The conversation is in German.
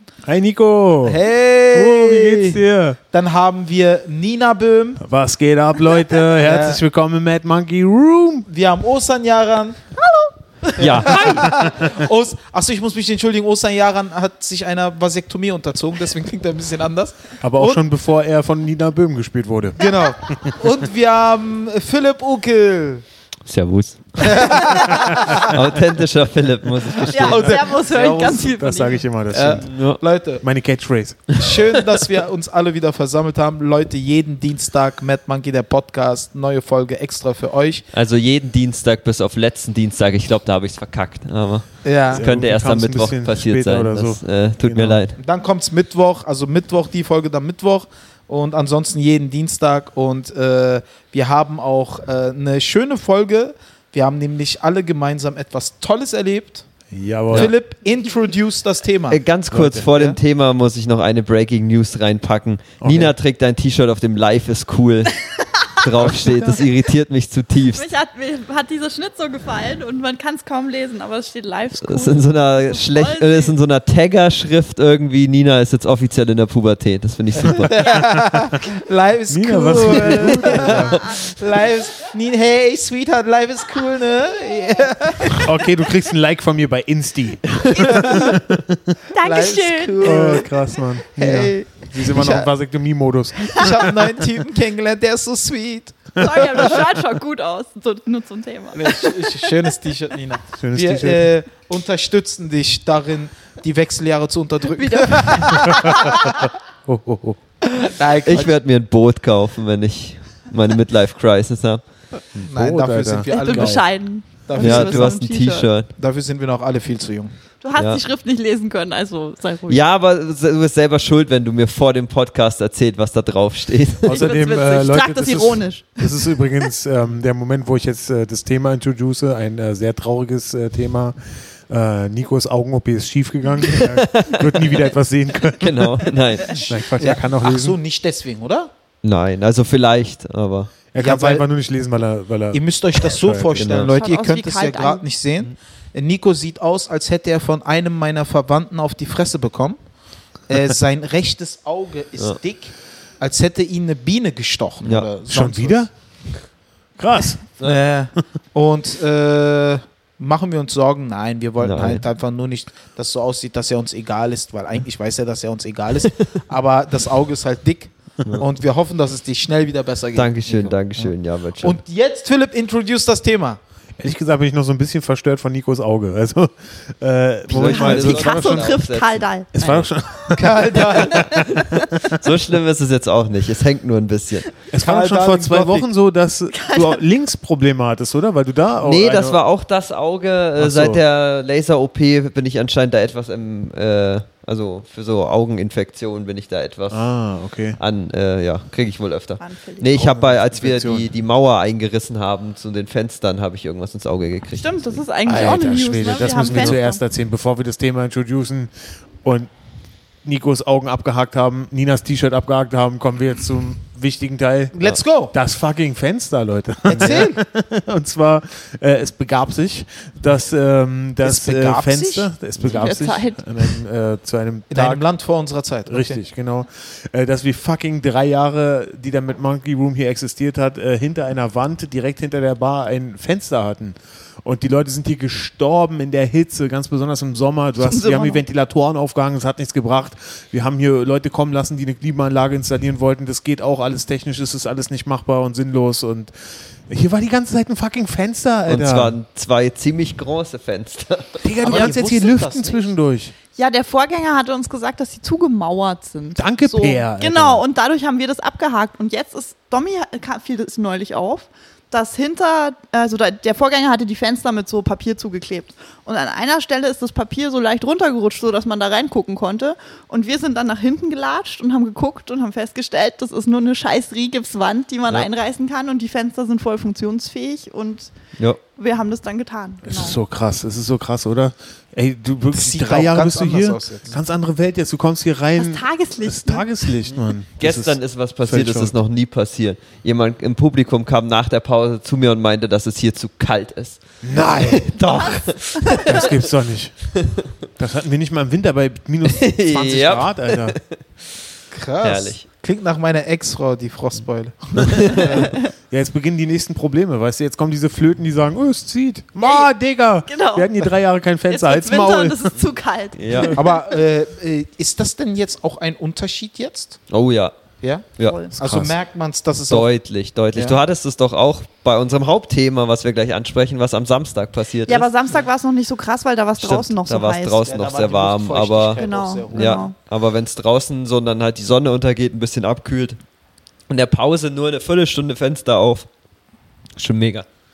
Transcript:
Hi Nico! Hey! Oh, wie geht's dir? Dann haben wir Nina Böhm. Was geht ab, Leute? Herzlich willkommen im Mad Monkey Room! Wir haben Ostern Jaran. Ja, Ost Achso, ich muss mich entschuldigen. Ostern Jaran hat sich einer Vasektomie unterzogen, deswegen klingt er ein bisschen anders. Aber auch Und- schon bevor er von Nina Böhm gespielt wurde. Genau. Und wir haben Philipp Ukel. servus. Authentischer Philipp, muss ich gestehen. Ja, Genau. Servus höre ich ganz viel. Das sage ich immer, das Ja. stimmt. Ja. Leute, Meine Catchphrase. Schön, dass wir uns alle wieder versammelt haben. Leute, jeden Dienstag Mad Monkey, der Podcast. Neue Folge extra für euch. Also jeden Dienstag bis auf letzten Dienstag. Ich glaube, da habe ich es verkackt. Aber Ja. Sehr könnte gut, erst am kam's ein Mittwoch bisschen passiert später sein. oder Das, so. äh, tut mir Genau. leid. Dann kommt's Mittwoch, also Mittwoch die Folge, dann Mittwoch. Und ansonsten jeden Dienstag. Und äh, wir haben auch äh, eine schöne Folge. Wir haben nämlich alle gemeinsam etwas Tolles erlebt. Jawohl. Philipp, introduce das Thema. Äh, ganz kurz Leute, vor ja? dem Thema muss ich noch eine Breaking News reinpacken. Nina trägt ein T-Shirt, auf dem Life is cool draufsteht. Das irritiert mich zutiefst. Mich hat, mir hat dieser Schnitt so gefallen und man kann es kaum lesen, aber es steht live. Es ist in so einer schlecht, äh, ist in so einer Tagger-Schrift irgendwie. Nina ist jetzt offiziell in der Pubertät. Das finde ich super. Life is Nina, cool. was life is, Nina, hey, Sweetheart, life is cool, ne? Okay, du kriegst ein Like von mir bei Insti. Life is Dankeschön. cool. Oh, krass, Mann. Hey. Sie sind immer noch äh, im Vasektomie-Modus. Ich habe einen neuen Typen kennengelernt, der ist so sweet. Sorry, aber das schaut schon gut aus. So, nur zum Thema. schönes T-Shirt, Nina. Schönes Wir T-Shirt. äh, unterstützen dich darin, die Wechseljahre zu unterdrücken. Wieder äh, Oh, oh, oh. Nein, Ich werde mir ein Boot kaufen, wenn ich meine Midlife-Crisis habe. Nein Oh, dafür Alter. sind wir ich alle bin geil. bescheiden. Dafür, Ja, bist du so hast ein ein T-Shirt. T-Shirt. dafür sind wir noch alle viel zu jung. Du hast Ja. die Schrift nicht lesen können, also sei ruhig. Ja, aber du bist selber schuld, wenn du mir vor dem Podcast erzählt, was da drauf steht. Außerdem, ich find's äh, witzig. Leute, ich trag das, das ist- ironisch. Das ist übrigens ähm, der Moment, wo ich jetzt äh, das Thema introduce, ein äh, sehr trauriges äh, Thema. Äh, Nikos Augen-OP ist schiefgegangen. Er wird nie wieder etwas sehen können. genau, nein. Nein, Quatsch, er kann auch Ach lesen. so, nicht deswegen, oder? Nein, also vielleicht, aber Er Ja, kann es weil- einfach nur nicht lesen, weil er. Weil er Ihr müsst euch das so Genau. Mhm. vorstellen, Leute. Schaut Ihr aus könnt wie es ja kalt gerade ein. nicht sehen. Nico sieht aus, als hätte er von einem meiner Verwandten auf die Fresse bekommen. Äh, sein rechtes Auge ist Ja. dick, als hätte ihn eine Biene gestochen. Ja. Oder schon sonst wieder? Krass. was. Äh, und äh, machen wir uns Sorgen? Nein, wir wollten Nein. halt einfach nur nicht, dass so aussieht, dass er uns egal ist, weil eigentlich weiß er, dass er uns egal ist. aber das Auge ist halt dick. Und wir hoffen, dass es dir schnell wieder besser geht. Dankeschön, Nico. Dankeschön, ja, wird schon. Und jetzt, Philipp, introduce das Thema. Ehrlich gesagt bin ich noch so ein bisschen verstört von Nikos Auge. Also, äh, Moment mal, also, es, Also, war doch Picasso schon, schon trifft aufsetzen. Karl Dahl. es war doch schon, so schlimm ist es jetzt auch nicht. Es hängt nur ein bisschen. es war doch schon Karl vor Darling zwei Gothic. Wochen so, dass du auch Linksprobleme hattest, oder? Weil du da auch nee, eine- das war auch das Auge. Äh, Oh, also Ach so. Seit der Laser-OP bin ich anscheinend da etwas im, äh, also für so Augeninfektionen bin ich da etwas Ah, okay. an, äh, ja, kriege ich wohl öfter. Anfällig. Nee, ich habe bei, als wir Infektion. die, die Mauer eingerissen haben zu den Fenstern, habe ich irgendwas ins Auge gekriegt. Stimmt, das ist eigentlich auch eine News. ne? das haben müssen wir Fans- zuerst erzählen, bevor wir das Thema introducen und Nikos Augen abgehakt haben, Ninas T-Shirt abgehakt haben, kommen wir jetzt zum wichtigen Teil. Let's go. Das fucking Fenster, Leute. Erzähl. Und zwar, äh, es begab sich, dass ähm, das Es begab äh, Fenster, es begab der sich Zeit. an einem, äh, zu einem In Tag, einem Land vor unserer Zeit. Okay. richtig, genau, äh, dass wir fucking drei Jahre, die dann mit Monkey Room hier existiert hat, äh, hinter einer Wand, direkt hinter der Bar, ein Fenster hatten. Und die Leute sind hier gestorben in der Hitze, ganz besonders im Sommer. Du hast, Sind sie wir haben immer die Ventilatoren aufgehangen, es hat nichts gebracht. Wir haben hier Leute kommen lassen, die eine Klimaanlage installieren wollten. Das geht auch, alles technisch ist es alles nicht machbar und sinnlos. Und hier war die ganze Zeit ein fucking Fenster, Alter. Und es waren zwei ziemlich große Fenster. Digga, du Aber kannst ihr jetzt hier wusstet lüften das nicht. zwischendurch. Ja, der Vorgänger hatte uns gesagt, dass sie zugemauert sind. Danke, so. Per, Alter. Genau, und dadurch haben wir das abgehakt. Und jetzt ist, Domi kam- fiel das neulich auf, dass hinter, also da, der Vorgänger hatte die Fenster mit so Papier zugeklebt. Und an einer Stelle ist das Papier so leicht runtergerutscht, so dass man da reingucken konnte. Und wir sind dann nach hinten gelatscht und haben geguckt und haben festgestellt, das ist nur eine scheiß Rigipswand, die man Ja. einreißen kann. Und die Fenster sind voll funktionsfähig und Ja. Wir haben das dann getan. Es Genau. ist so krass, es ist so krass, oder? Ey, du Das wirklich sieht drei auch Jahre ganz bist du anders hier. aus jetzt. ne? Ganz andere Welt jetzt. Du kommst hier das rein. Tageslicht. ne? Das ist Tageslicht, Mann. Das Gestern ist, was passiert, völlig das ist verrückt. noch nie passiert. Jemand im Publikum kam nach der Pause zu mir und meinte, dass es hier zu kalt ist. Nein, Doch. das gibt's doch nicht. Das hatten wir nicht mal im Winter bei minus 20 Yep. Grad, Alter. Krass. Herrlich. Klingt nach meiner Ex-Frau, die Frostbeule. Ja, jetzt beginnen die nächsten Probleme, weißt du? Jetzt kommen diese Flöten, die sagen, oh, es zieht. Ma, Digga. Genau. Wir hatten hier drei Jahre kein Jetzt Fenster, wird's als Winter und Maul. es ist zu kalt. Ja. Aber äh, äh, ist das denn jetzt auch ein Unterschied jetzt? Oh ja. Ja. ja. Voll. Also krass. merkt man es, dass es auch Deutlich, deutlich. Ja. Du hattest es doch auch bei unserem Hauptthema, was wir gleich ansprechen, was am Samstag passiert Ja, ist. aber Samstag war es noch nicht so krass, weil da war es draußen noch da so war's heiß. draußen Ja, da noch war sehr die warm, aber Luftfeuchtigkeit auch Genau. sehr hoch. ja, Genau. aber wenn es draußen so und dann halt die Sonne untergeht, ein bisschen abkühlt, in der Pause nur eine Viertelstunde Fenster auf. Schon mega.